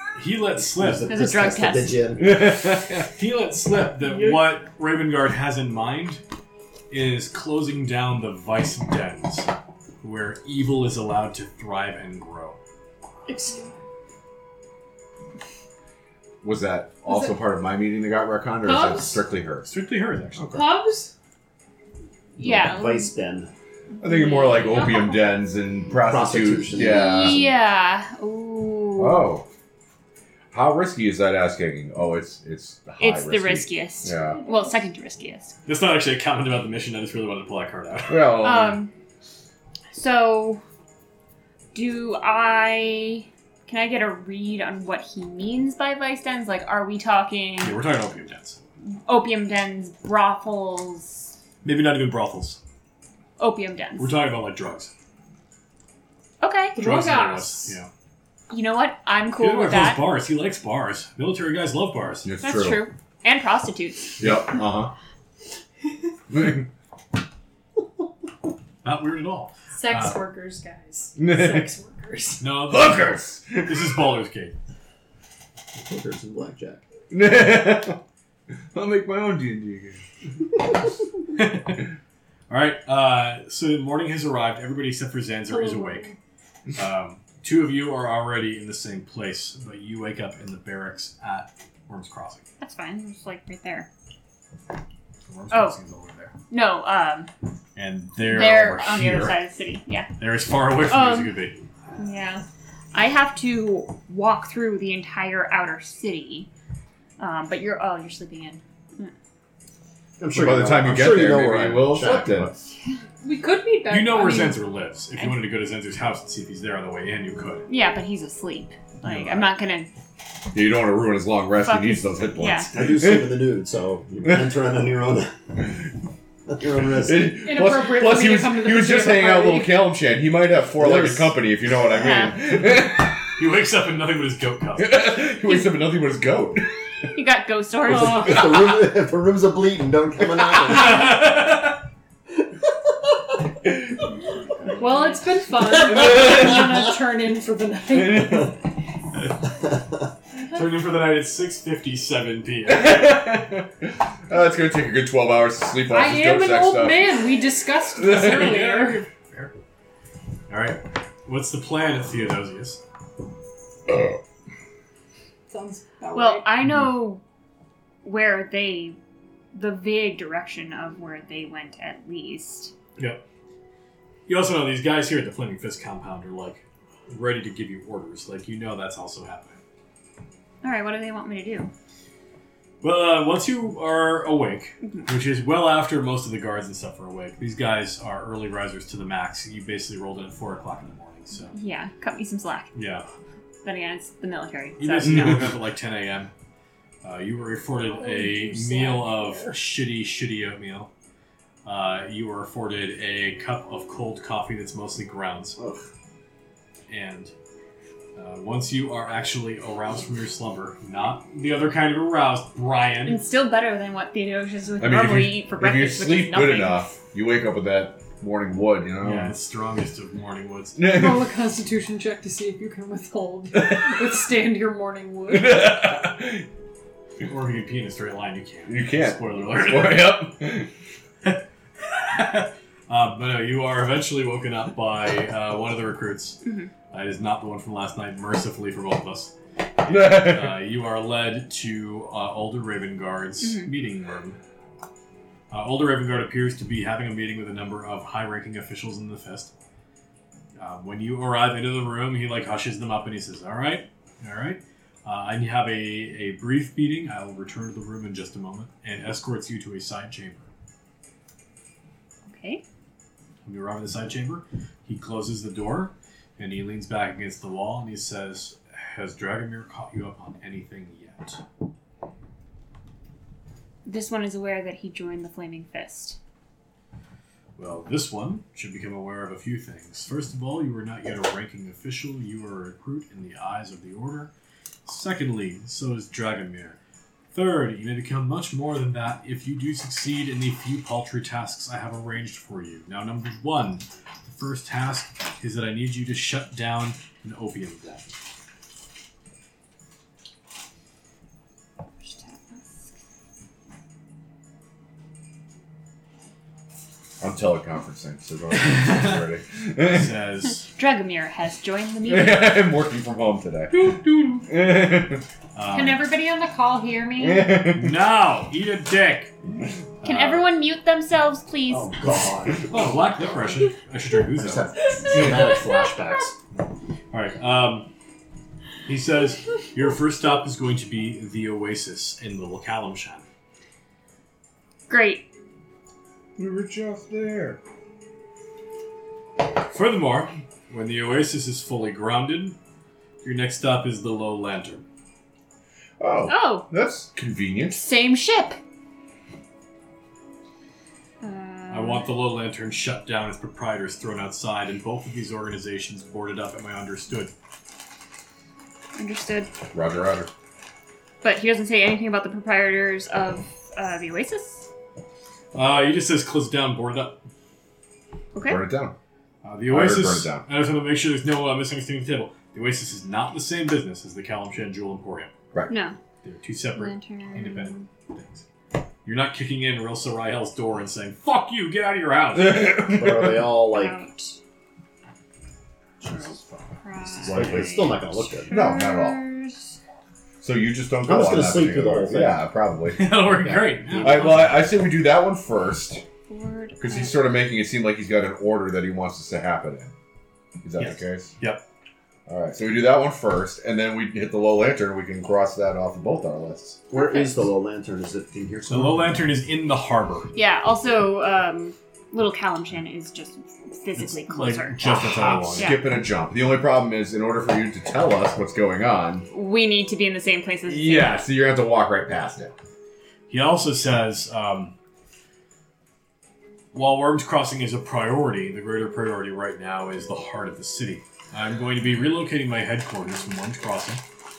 he let slip. There's There's a drug test at test. the gym. He let slip that Yeah. what Raven Guard has in mind is closing down the vice dens where evil is allowed to thrive and grow. Excuse- Was that Was also part of my meeting that got retconned, or is that Pubs? strictly hers? Strictly hers, actually. Pubs? Yeah. Vice den. I think more like opium dens and prostitution. Prostitution. Yeah. Yeah. Ooh. Um, Oh. How risky is that asking? Oh, it's it's high it's the risky. riskiest. Yeah. Well, second to riskiest. That's not actually a comment about the mission. I just really wanted to pull that card out. Well, Um. So, do I? Can I get a read on what he means by vice dens? Like, are we talking Yeah, we're talking opium dens. opium dens, brothels, Maybe not even brothels. opium We're dens? talking about like drugs. Okay. The Drugs drug and house. drugs. Yeah. You know what? I'm He cool with that. bars. He likes bars. Military guys love bars. it's That's true. And prostitutes. Yep. Uh huh. Not weird at all. Sex Uh. workers, guys. Sex workers. No, this- Hookers. This is Baldur's Gate. Hookers and blackjack. I'll make my own D and D game. All right. Uh, so the morning has arrived. Everybody except for Zanzer Oh. is awake. Um, two of you are already in the same place, but you wake up in the barracks at Worms Crossing. That's fine. It's like right there. Worms Oh. Crossing is over there, No. Um. and they're, They're over on the here. other side of the city. Yeah. They're as far away from you as you Um, could be. Yeah. I have to walk through the entire outer city. Um, but you're oh, you're sleeping in. I'm by the know- time you I'm get sure there, you know maybe where I you will checked, have slept but- We could be back. You know where I mean, Zanzer lives. If you wanted to go to Zanzer's house and see if he's there on the way in, you could. Yeah, but he's asleep. Like Yeah. I'm not gonna. Yeah, you don't want to ruin his long rest. Fuck. He needs those hit points. I do sleep in the nude, so you can enter in on your own. at your own risk. It- Inappropriate for me plus, plus he to was, come to the he was just Pacific hanging out with party. little Calum Shan. He might have four-legged Yes. company, if you know what I mean. He wakes up and nothing but his goat cup. he wakes up and nothing but his goat. You got ghost horse. Oh. if, the room, if the room's a bleeding, don't come a knocking. Well, it's been fun. I'm gonna turn in for the night. Turned in for the night at 6:57 p.m. uh, it's gonna take a good twelve hours to sleep off I this am dope an sex old stuff. man. We discussed this earlier. Fair. All right. What's the plan, Theodosius? Sounds about Well, right. I know where they, the vague direction of where they went at least. You also know these guys here at the Flaming Fist compound are like ready to give you orders. Like you know that's also happening. All right, what do they want me to do? Well, uh, once you are awake, which is well after most of the guards and stuff are awake, these guys are early risers to the max. You basically rolled in at four o'clock in the morning, so Yeah, cut me some slack. yeah, Then again, it's the military. you so- basically woke up at like 10 a.m. Uh, you were afforded Oh, a you sad meal of bear. shitty, shitty oatmeal. Uh, you were afforded a cup of cold coffee that's mostly grounds. Ugh. and uh, once you are actually aroused from your slumber, not the other kind of aroused, Brian. It's still better than what Theodosius would I mean, if normally you- eat for If you breakfast. which sleep is nothing. good enough, you wake up with that morning wood. You know. Yeah, it's strongest of morning woods. Roll a constitution check to see if you can withhold, withstand your morning wood. Or if you can pee in a straight line, you can't. You can't. Spoiler alert. yep. uh, but no, you are eventually woken up by uh, one of the recruits. Mm-hmm. Mhm. Uh, it is not the one from last night, mercifully for both of us. yeah. Uh, you are led to uh, Older Raven Guard's Mhm. meeting room. Uh, Older Raven Guard appears to be having a meeting with a number of high-ranking officials in the Fist. Uh, when you arrive into the room, he like hushes them up and he says, "All right, all right." Uh, and you have a, a brief meeting. I will return to the room in just a moment and escorts you to a side chamber. Okay. When you arrive in the side chamber, he closes the door and he leans back against the wall and he says, "Has Dragomir caught you up on anything yet?" This one is aware that he joined the Flaming Fist. Well, this one should become aware of a few things. First of all, you are not yet a ranking official, you are a recruit in the eyes of the Order. Secondly, so is Dragomir. Third, you may become much more than that if you do succeed in the few paltry tasks I have arranged for you. Now, number one, the first task is that I need you to shut down an opium den. I'm teleconferencing, so don't get ready. Says, Dragomir has joined the meeting. I'm working from home today. um, Can everybody on the call hear me? no, eat a dick. Can Uh, everyone mute themselves, please? Oh God! Oh, black depression. I should drink I just ouzo. have dramatic flashbacks. All right. Um, he says your first stop is going to be the Oasis in Little Calamshan. Great. we were just there. Furthermore, when the Oasis is fully grounded, your next stop is the Low Lantern. Oh, Oh, that's convenient. same ship. Uh, I want the Low Lantern shut down, its proprietors thrown outside, and both of these organizations boarded up. Am I understood? Understood. Roger, Roger. But he doesn't say anything about the proprietors of uh, the Oasis. Uh, he just says closed down, boarded up. Okay. Burn it down. Uh, the I already Oasis. burned it down. I just want to make sure there's no uh, misunderstanding at the table. The Oasis is not the same business as the Calamshan Jewel Emporium. No. They're two separate Lantern. Independent. things. You're not kicking in Real Sarahel's door and saying, fuck you, get out of your house. But are they all like? Out. Jesus fuck. Prize. Like, it's still not gonna look good. No, not at all. so you just don't go I'm just on gonna that sleep through the particular- whole thing. Yeah, probably. That'll work Yeah. great. All right, well, I, I say we do that one first Board because he's of- sort of making it seem like he's got an order that he wants this to happen in. Is that Yes. the case? Yep. All right, so we do that one first, and then we hit the low lantern. We can cross that off of both our lists. Where is the low lantern? Is it in here The somewhere? Low Lantern is in the harbor. Yeah. Also, um, Little Calamshan is just It's physically like closer. just a Hop, tunnel along. Yeah. skip, and a jump. The only problem is, in order for you to tell us what's going on, we need to be in the same place as. the same yeah, so you're gonna have to walk right past it. He also says, um, while Worms Crossing is a priority, the greater priority right now is the heart of the city. I'm going to be relocating my headquarters from Worms Crossing